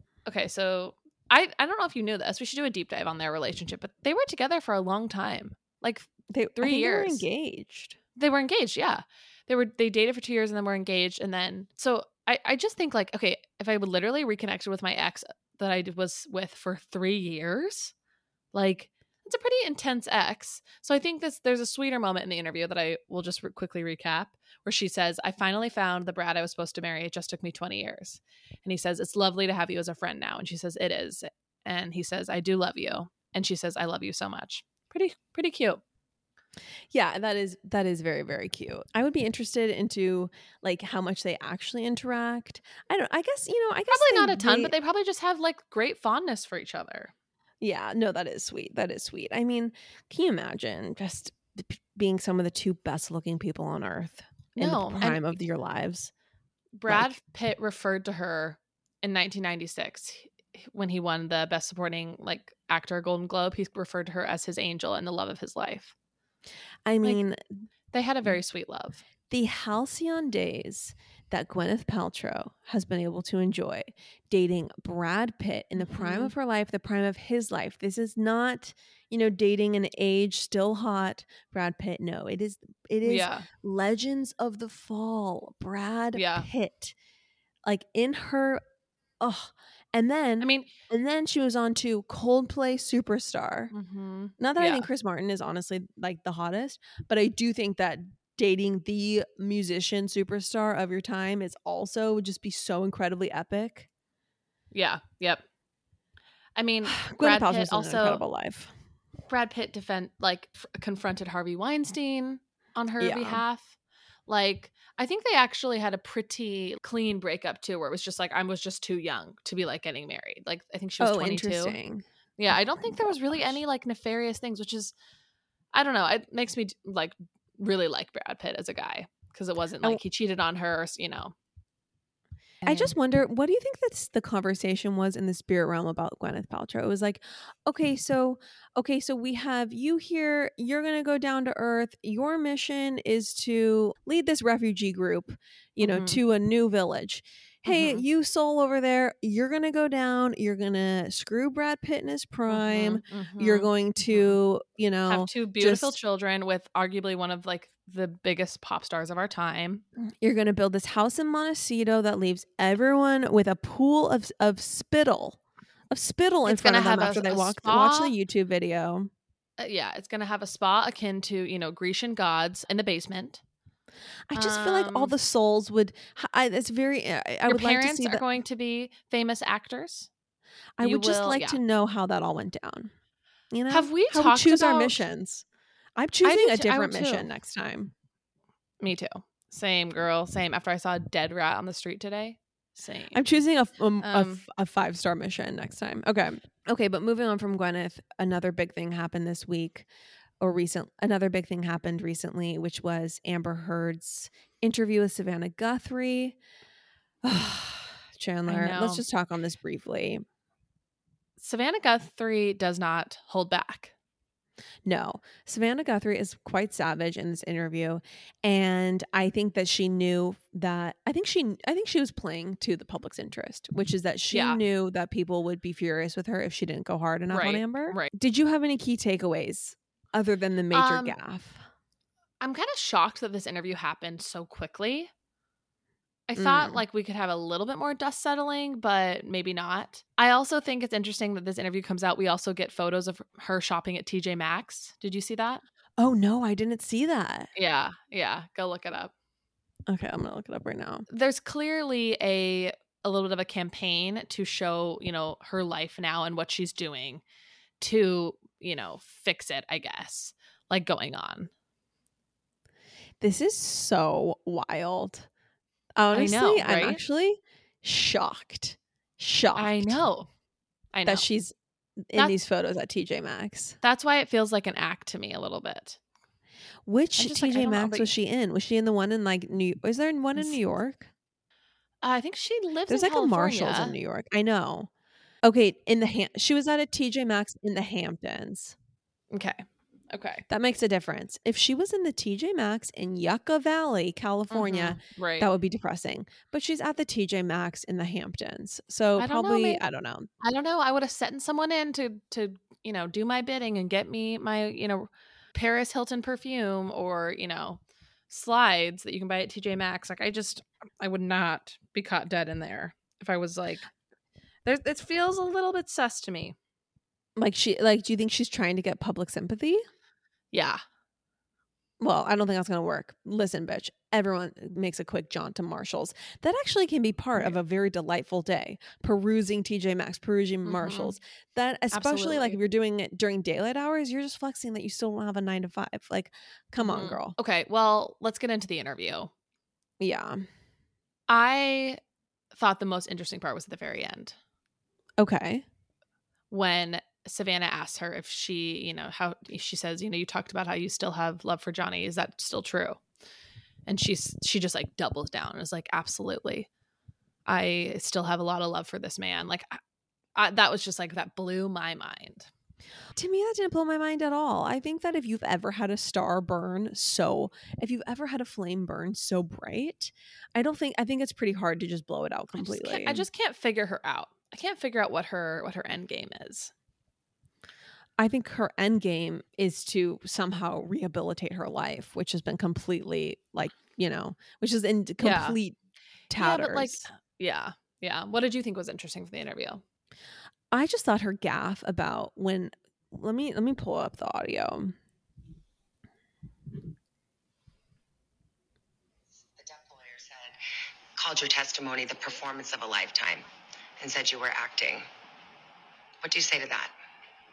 Okay, so I I don't know if you knew this. We should do a deep dive on their relationship, but they were together for a long time. Like They Three think they were engaged. they were engaged yeah. They were they dated for two years and then were engaged and then so i i just think like okay if i would literally reconnected with my ex that I was with for three years like it's a pretty intense ex. So i think this there's a sweeter moment in the interview that i will just re- quickly recap where she says i finally found the brad i was supposed to marry. It just took me 20 years. And he says it's lovely to have you as a friend now. And she says it is. And he says i do love you. And she says i love you so much. Pretty pretty cute Yeah, that is that is very very cute. I would be interested into like how much they actually interact. I don't. I guess you know. I guess probably not a ton, they- but they probably just have like great fondness for each other. Yeah, no, that is sweet. That is sweet. I mean, can you imagine just being some of the two best looking people on earth in No, the prime of your lives? Brad Pitt referred to her in 1996 when he won the Best Supporting like actor Golden Globe. He referred to her as his angel and the love of his life. I mean, They had a very sweet love. the halcyon days that Gwyneth Paltrow has been able to enjoy dating Brad Pitt in the prime Mhm. of her life, the prime of his life. This is not, you know, dating an age still hot Brad Pitt. No, it is it is Yeah, Legends of the Fall, Brad Yeah. Pitt. Like in her oh and then I mean, and then she was on to Coldplay Superstar. mhm. Not that I think Chris Martin is honestly like the hottest, but I do think that dating the musician superstar of your time is also would just be so incredibly epic. yeah, yep. I mean, Brad Pitt an also incredible life. Brad Pitt defend like f- confronted Harvey Weinstein on her Yeah. behalf. Like I think they actually had a pretty clean breakup too, where it was just like I was just too young to be like getting married. Like I think she was Oh, 22. interesting. Yeah, Oh I don't think there oh was really any like nefarious things, which is I don't know. It makes me like really like Brad Pitt as a guy because it wasn't Oh. like he cheated on her, or, you know. I just wonder, what do you think that's the conversation was in the spirit realm about Gwyneth Paltrow? It was like, okay, so okay, so we have you here. You're gonna go down to Earth. Your mission is to lead this refugee group, you know, Mhm. to a new village. Hey, Mhm. you soul over there, you're gonna go down. You're gonna screw Brad Pitt in his prime. Mhm, You're mhm. going to, you know, have two beautiful just- children with arguably one of like the biggest pop stars of our time. You're going to build this house in Montecito that leaves everyone with a pool of of spittle, of spittle in It's front gonna of them have a- after they a walk watch the YouTube video. Uh, yeah, it's gonna have a spa akin to you know Grecian gods in the basement. I just feel like all Um, the souls would. I, it's very. I, I Your would like to parents see are that. going to be famous actors. I you would just will- like yeah. to know how that all went down. You know, Have we how talked we choose our missions? I'm choosing a too- I different too. mission next time. Me too. Same girl. Same. After I saw a dead rat on the street today. Same. I'm choosing a um, a Um, a five star mission next time. Okay, okay, but moving on from Gwyneth, another big thing happened this week, or recent. Another big thing happened recently, which was Amber Heard's interview with Savannah Guthrie. Chandler, let's just talk on this briefly. Savannah Guthrie does not hold back. No, Savannah Guthrie is quite savage in this interview, and I think that she knew that. I think she, I think she was playing to the public's interest, which is that she Yeah. knew that people would be furious with her if she didn't go hard enough on Amber. right. Did you have any key takeaways other than the major Um, gaffe? I'm kind of shocked that this interview happened so quickly. I thought Mm. like we could have a little bit more dust settling, but maybe not. I also think it's interesting that this interview comes out. We also get photos of her shopping at TJ Maxx. Did you see that? Oh no, I didn't see that. Yeah, yeah. Go look it up. Okay, I'm gonna look it up right now. There's clearly a a little bit of a campaign to show, you know, her life now and what she's doing to, you know, fix it, I guess. Like going on. This is so wild. Honestly, know, I'm actually shocked. Shocked. I know. I know. that she's in That- these photos at TJ Maxx. That's why it feels like an act to me a little bit. Which like, TJ know, Maxx was she in? Was she in the one in like New? Is there one in New York? Uh, I think she lives There's like a Marshalls in New York. I know. Okay, in the Ham- she was at a TJ Maxx in the Hamptons. Okay. Okay. That makes a difference. If she was in the TJ Maxx in Yucca Valley, California, Mhm, Right. that would be depressing. But she's at the TJ Maxx in the Hamptons. So I don't know, probably I don't know. I don't know. I would have sent someone in to to you know do my bidding and get me my you know Paris Hilton perfume or you know slides that you can buy at TJ Maxx. Like I just I would not be caught dead in there if I was like. There, it feels a little bit sus to me. Like she like do you think she's trying to get public sympathy? Yeah. Well, I don't think that's going to work. Listen, bitch, everyone makes a quick jaunt to Marshalls. That actually can be part of a very delightful day. Perusing TJ Maxx, perusing Mhm. Marshalls. That, especially like if you're doing it during daylight hours, you're just flexing that you still don't have a nine to five. Like, come on, Mhm. girl. Okay. Well, let's get into the interview. Yeah. I thought the most interesting part was at the very end Okay. when Savannah asks her if she, you know, how she says, you know, you talked about how you still have love for Johnny. Is that still true? And she's she just like doubles down and is like, absolutely. I still have a lot of love for this man. Like I, I, that was just like that blew my mind. To me, that didn't blow my mind at all. I think that if you've ever had a star burn so, if you've ever had a flame burn so bright, I don't think, I think it's pretty hard to just blow it out I just, completely. can't, I just can't figure her out. I can't figure out what her what her end game is. I think her end game is to somehow rehabilitate her life, which has been completely like, you know, which is in complete Yeah, tatters. but like, yeah, yeah. What did you think was interesting for the interview? I just thought her gaffe about when let me let me pull up the audio. The Depp lawyer said, called your testimony the performance of a lifetime and said you were acting. What do you say to that?